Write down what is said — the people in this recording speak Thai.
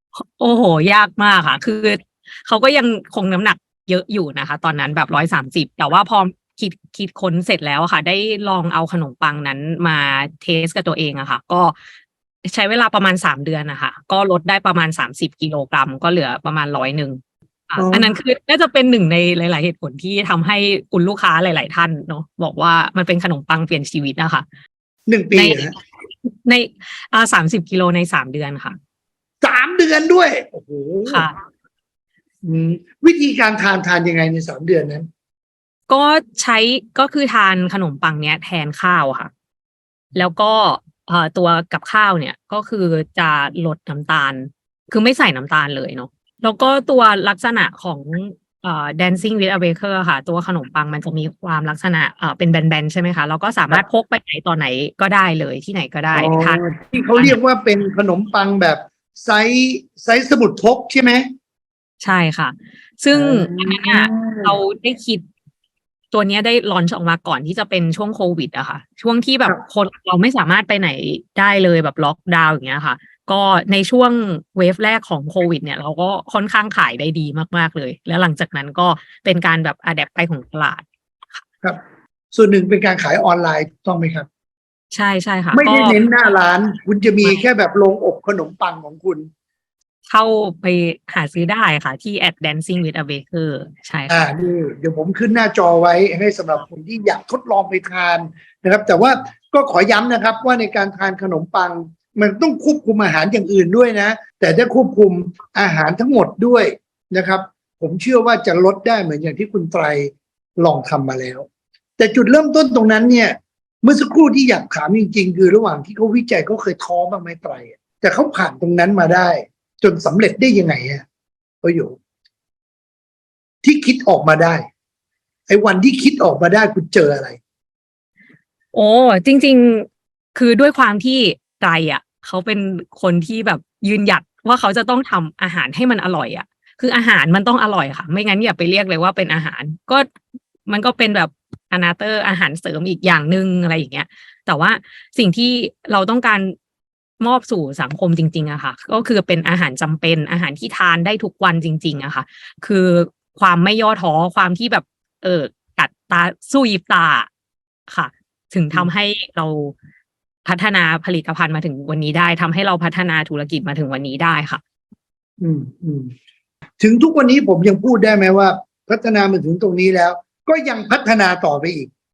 โอ้โห ยากมากค่ะ คือเขาก็ยังคงน้ำหนักเยอะอยู่นะคะ ตอนนั้นแบบร้อยสามสิบแต่ว่าพอคิดคิดค้นเสร็จแล้วอะค่ะ ได้ลองเอาขนมปังนั้นมาเทสกับตัวเองอะค่ะ ก็ใช้เวลาประมาณสามเดือนนะคะก็ลดได้ประมาณสามสิบกิโลกรัม ก็เหลือประมาณร้อยหนึ่ง อะอันนั้นคือน่าจะเป็นหนึ่งในหลาย ๆ เหตุผลที่ทำให้คุณลูกค้าหลาย ๆ ท่านเนาะบอกว่ามันเป็นขนมปังเปลี่ยนชีวิตนะคะหนึ่งปีในอะฮะในอ่าสามสิบกิโลในสามเดือนค่ะสามเดือนด้วยโอ้โหค่ะอืมวิธีการทานทานยังไงในสามเดือนนั้น ก็ใช้ก็คือทานขนมปังเนี้ยแทนข้าวค่ะ แล้วก็เอ่อตัวกับข้าวเนี่ยก็คือจะลดน้ำตาล คือไม่ใส่น้ำตาลเลยเนาะ แล้วก็ตัวลักษณะของเอ่อ dancing with a baker ค่ะ ตัวขนมปังมันจะมีความลักษณะเอ่อเป็นแบนๆ ใช่ไหมคะแล้วก็สามารถพกไปไหนต่อไหนก็ได้เลยที่ไหนก็ได้ทานอ๋อที่เขาเรียกว่าเป็นขนมปังแบบไซส์ไซส์สมุดพกใช่ไหม ใช่ค่ะ ซึ่งอ่าอันนั้นอะเราได้คิดตัวเนี้ยได้ลอนช์ออกมาก่อนที่จะเป็นช่วงโควิดอะค่ะ ช่วงที่แบบคนเราไม่สามารถไปไหนได้เลยแบบล็อกดาวน์อย่างเงี้ยค่ะ ก็ในช่วงเวฟแรกของโควิดเนี่ย เราก็ค่อนข้างขายได้ดีมาก ๆ เลย แล้วหลังจากนั้นก็เป็นการแบบอัดแอปไปของตลาด ครับ ส่วนหนึ่งเป็นการขายออนไลน์ถูกต้องไหมครับ ใช่ใช่ค่ะไม่ได้ก็เน้นหน้าร้าน คุณจะมีแค่แบบโรงอบขนมปังของคุณ เข้าไปหาซื้อได้ค่ะ ที่ at dancing with a baker ใช่อ่าค่ะ นี่เดี๋ยวผมขึ้นหน้าจอไว้ให้สำหรับคนที่อยากทดลองไปทานนะครับ แต่ว่าก็ขอย้ำนะครับว่าในการทานขนมปัง มันต้องควบคุมอาหารอย่างอื่นด้วยนะ แต่ถ้าควบคุมอาหารทั้งหมดด้วยนะครับ ผมเชื่อว่าจะลดได้เหมือนอย่างที่คุณไตรลองทำมาแล้ว แต่จุดเริ่มต้นตรงนั้นเนี่ย เมื่อสักครู่ที่อยากถามจริง ๆ คือระหว่างที่เขาวิจัยเขาเคยท้อบ้างไหมไตรแต่เขาผ่านตรงนั้นมาได้ จนสำเร็จได้ยังไงอะประโยชน์ที่คิดออกมาได้ ไอ้วันที่คิดออกมาได้คุณเจออะไร โอ้จริง ๆ คือด้วยความที่ ไตรอะเขาเป็นคนที่แบบยืนหยัดว่าเขาจะต้องทำอาหารให้มันอร่อยอะ คืออาหารมันต้องอร่อยค่ะ ไม่งั้นอย่าไปเรียกเลยว่าเป็นอาหาร ก็มันก็เป็นแบบอนาเตอร์อาหารเสริมอีกอย่างหนึ่งอะไรอย่างเงี้ย แต่ว่าสิ่งที่เราต้องการมอบสู่สังคมจริง ๆอะค่ะ ก็คือเป็นอาหารจำเป็นอาหารที่ทานได้ทุกวันจริง ๆอะค่ะ คือความไม่ย่อท้อความที่แบบ เออกัดตาสู้ยิบตาค่ะ ถึงทำให้เรา พัฒนาผลิตภัณฑ์มาถึงวันนี้ได้ทำให้เราพัฒนาธุรกิจมาถึงวันนี้ได้ค่ะ อืมอืมถึงทุกวันนี้ผมยังพูดได้ไหมว่า พัฒนามาถึงตรงนี้แล้ว ก็ยังพัฒนาต่อไปอีก